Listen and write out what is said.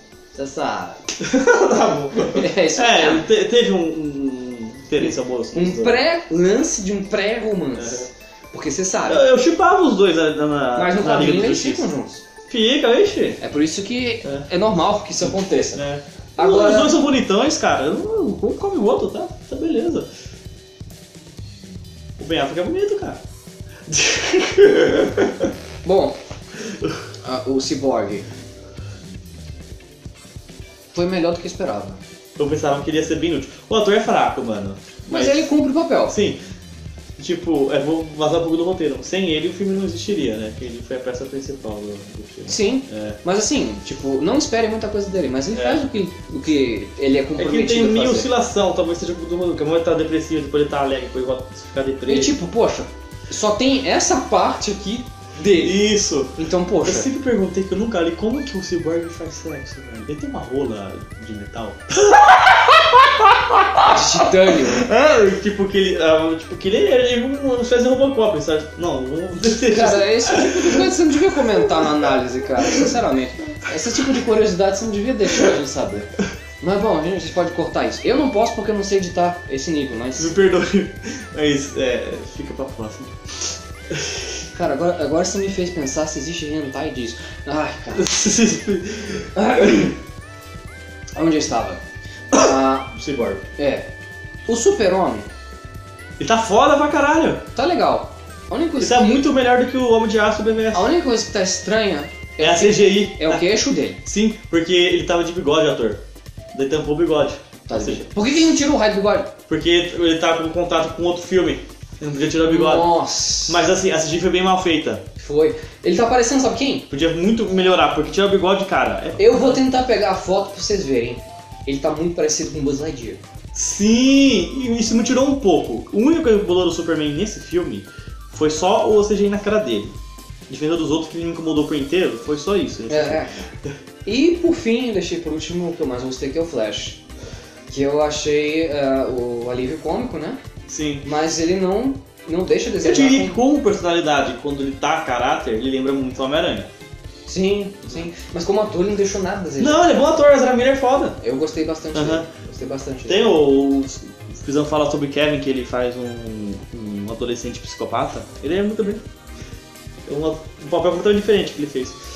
Você sabe. tá bom. É isso É, mesmo. ele te- teve um, um interesse amoroso. nos Um dois. pré-lance de um pré-romance. Porque você sabe. Eu eu chipava os dois na, na, Mas no É. na Liga quadrinho da eles ficam Justiça. juntos. Fica, ixi. É por isso que é, normal que isso aconteça. É. Agora- Os dois são bonitões, cara. Um um come o outro, tá? Tá beleza. O Ben Affleck é bonito, cara. Bom, a- o Cyborg foi melhor do que eu esperava. Eu pensava que ele ia ser bem útil. O ator é fraco, mano. Mas ele cumpre o papel. Sim. Tipo, eu vou vazar um pouco do roteiro. Sem ele o filme não existiria, né? Porque ele foi a peça principal do, do filme. Sim. É. Mas assim, tipo, não espere muita coisa dele, mas ele É. faz o que, o que ele é É que ele comprometido tem a minha fazer. oscilação, talvez seja o do Hulk. Uma hora ele tá depressivo, depois ele tá alegre, depois ele volta a ficar E depressivo. tipo, poxa, só tem essa parte aqui dele. Isso! Então, Eu poxa, sempre perguntei que eu nunca li como é que o Cyborg faz sexo, velho. Ele tem uma rola de metal. de titânio. É, tipo que ele. ah, tipo que ele, ele não fez um Robocop, sabe? Não, vamos Cara, é esse tipo de coisa que você não devia comentar na análise, cara, sinceramente. Esse tipo de curiosidade você não devia deixar de saber. Mas bom, gente, vocês podem cortar isso. Eu não posso porque eu não sei editar esse nível, Me mas. perdoe. Mas é. Fica pra próxima. Cara, agora, agora você me fez pensar se existe hentai disso. Ai, cara. o Onde eu estava? Ah, Cyborg. é. O Super-Homem Ele tá foda pra caralho. tá legal. A única coisa, Isso é que, muito melhor do que o Homem de Aço do BVS. a única coisa que tá estranha É a CGI. é o queixo dele. Sim, porque ele tava de bigode, o ator. Daí tampou o bigode. Tá Ou seja, Por que, que ele não tirou o raio do bigode? Porque ele tava com contato com outro filme. Ele não podia tirar o bigode. Nossa. Mas assim, a CGI foi bem mal feita. Foi. Ele tá parecendo, sabe quem? Podia muito melhorar, porque tirar o bigode, cara. É... Eu vou tentar pegar a foto pra vocês verem. Ele tá muito parecido com o Buzz Lightyear. Sim! e Isso me tirou um pouco. O único que bolou do Superman nesse filme foi só o CGI na cara dele. Diferente dos outros que me incomodou por inteiro, foi só isso. É, é. E por fim, eu deixei por último o que eu mais gostei, que é o Flash. Que eu achei eh, o alívio cômico, né? Sim. Mas ele não, não deixa de Eu diria ser. que como personalidade, quando ele tá a caráter, ele lembra muito o Homem-Aranha. Sim, sim. Mas como ator, ele não deixou nada a desejar. Não, ele é bom ator, Ezra Miller é foda. Eu gostei bastante Aham. dele. Gostei bastante Tem dele. o. o Fizão fala sobre Kevin, que ele faz um, um adolescente psicopata. Ele é muito bem. É um, um papel completamente diferente que ele fez.